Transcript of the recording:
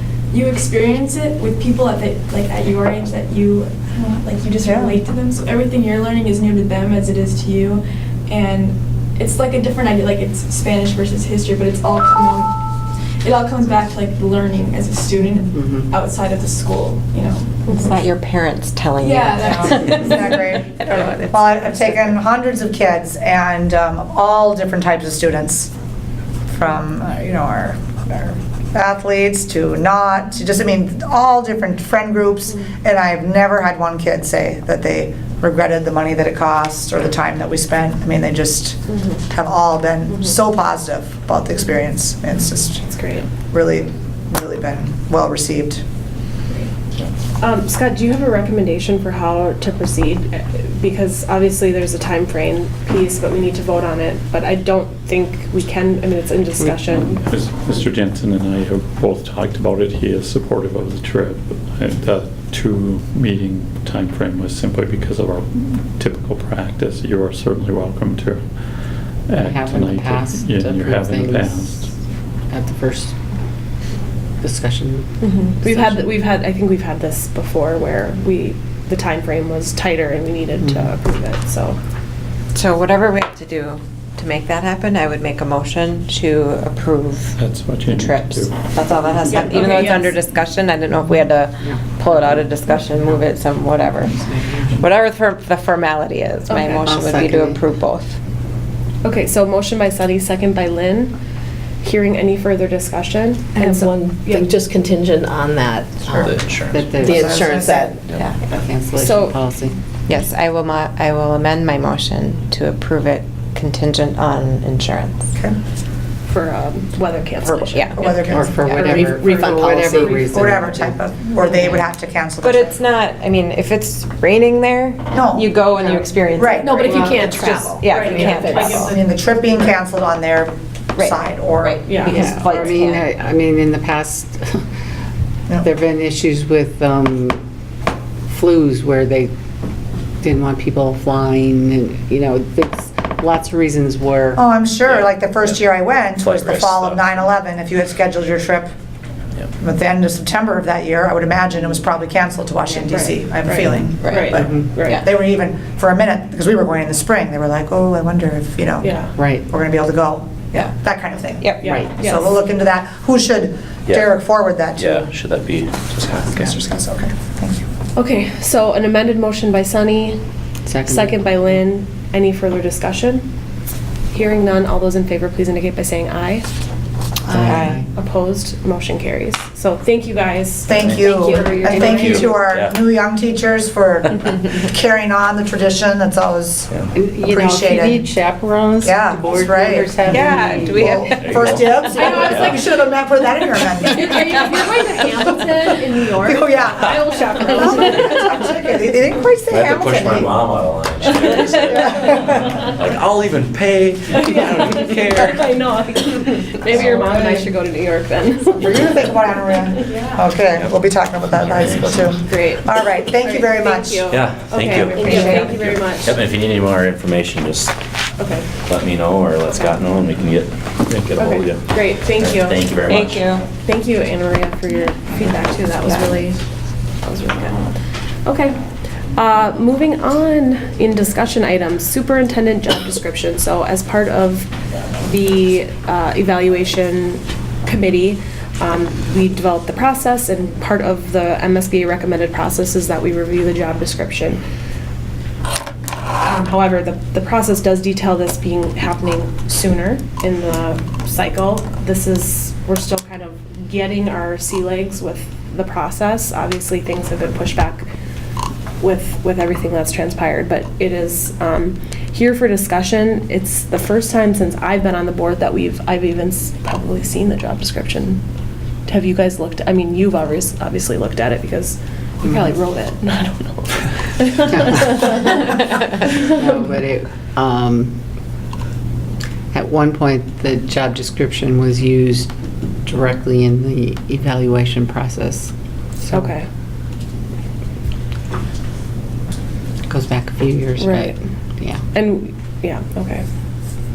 you experience it with people at the, like at your age that you, I don't know, like you just Yeah. relate to them. So everything you're learning is new to them as it is to you, and it's like a different idea. Like it's Spanish versus history, but it's all coming. It all comes back to like learning as a student Mm-hmm. Mhm. outside of the school. You know, It's not your parents telling you. Yeah, Isn't that great? I don't know. what it's- Well, I've taken hundreds of kids and um, all different types of students, from, uh, you know, our our athletes to not, to just, I mean, all different friend groups, and I've never had one kid say that they regretted the money that it cost or the time that we spent. I mean, they just Mm-hmm. have all been so positive about the experience. It's just That's great. really, really been well-received. Um, Scott, do you have a recommendation for how to proceed? Because obviously there's a time frame piece, but we need to vote on it. But I don't think we can, I mean, it's in discussion. Mis- Mr. Jensen and I have both talked about it. He is supportive of the trip. And The two-meeting timeframe was simply because of our typical practice. You are certainly welcome to act tonight. Have in the past, Yeah, to you approve have in the things past. at the first discussion. Mhm. We've had, we've had, I think we've had this before where we, the time frame was tighter and we needed to Mhm. approve it, so. So whatever we have to do to make that happen, I would make a motion to approve That's what you the need to trips. do. That's all that has to Yeah, happen, even though okay, it's under yes. discussion. I didn't know if we had to Yeah. pull it out of discussion, move it some, whatever. Whatever the for- the formality is, my Okay. motion I'll would be to second it. approve both. Okay, so motion by Sunny, second by Lynn. Hearing any further discussion? I have so- one yeah. thing, just contingent on that. um, The insurance. That there's The insurance that, Yeah. a So- cancellation policy. Yes, I will, mo- I will amend my motion to approve it contingent on insurance. Okay? For um, weather cancellation. yeah. Whether Or cancelled. for Yeah, whatever, re- for refund whatever policy. reason. whatever type of, or they would have to cancel. the But trip. it's not, I mean, if it's raining there, No. you go and you experience it. Right. No, but if you Well, can't it's travel. just- Yeah, Right, if you can't if it's- I mean, the trip being canceled on their Right. side, or, Right, Yeah. because Yeah, I flights mean, can't. I I mean, in the past, Yeah. there've been issues with um, flus where they didn't want people flying and, you know, there's lots of reasons where. oh, I'm sure, like, the first year I went was Flight the risk fall of stuff. 9/11, if you had scheduled your trip Yep. at the end of September of that year, I would imagine it was probably canceled to Washington DC, I have a Right. feeling. Right, Mm-hmm. But right. They were even, for a minute, because we were going in the spring, they were like, oh, I wonder if, you know, Yeah. Right. we're gonna be able to go, yeah, that kind of thing. Yep. Yeah, Right. yes. So we'll look into that, who should Yeah. Derek forward that to? Yeah, should that be Mr. discussed? Scott, okay, thank you. Okay, so an amended motion by Sunny, second by Lynn. Any further discussion? Hearing none, all those in favor, please indicate by saying aye. Aye. Opposed, motion carries. So thank you guys. Thank you. for your And thank you time. to Yeah. our new young teachers for carrying on the tradition. That's always, And, You know, if you Appreciate it. need chaperones, Yeah, the board that's right. members have. Yeah, any- do we have? first dibs. I know, I was like- You should have not put that in your amendment. If you're going to Hamilton in New York, Oh, yeah. I will chaperone. Oh, my gosh, I'm joking. They didn't quite say I had to Hamilton. push my mom out of line. She had to say, Like, I'll even pay, I don't even care. I know. Maybe your mom and I should go to New York then. We're gonna think about honoring. Okay, we'll be talking about that in high school too. Great. All right, thank you very much. you. Yeah, thank Okay, you. Thank you very much. Yep, and if you need any more information, just Okay, let me know or let Scott know and we can get, get ahold of you. okay, great, thank you. Thank you very much. Thank you. Thank you, Anna Maria, for your feedback too. That was really, that was really good. Okay. Uh, Moving on in discussion items, superintendent job description. So as part of the uh, evaluation committee, um, we developed the process and part of the MSBA recommended process is that we review the job description. Um, However, the, the process does detail this being, happening sooner in the cycle. This is, we're still kind of getting our sea legs with the process. Obviously, things have been pushed back with, with everything that's transpired, but it is um, here for discussion. It's the first time since I've been on the board that we've, I've even s- probably seen the job description. Have you guys looked, I mean, you've obviously, obviously looked at it because you probably wrote it. I don't know. No, but it, um, at one point, the job description was used directly in the evaluation process. So Okay, it Goes back a few years, Right. but, yeah. and, yeah, okay.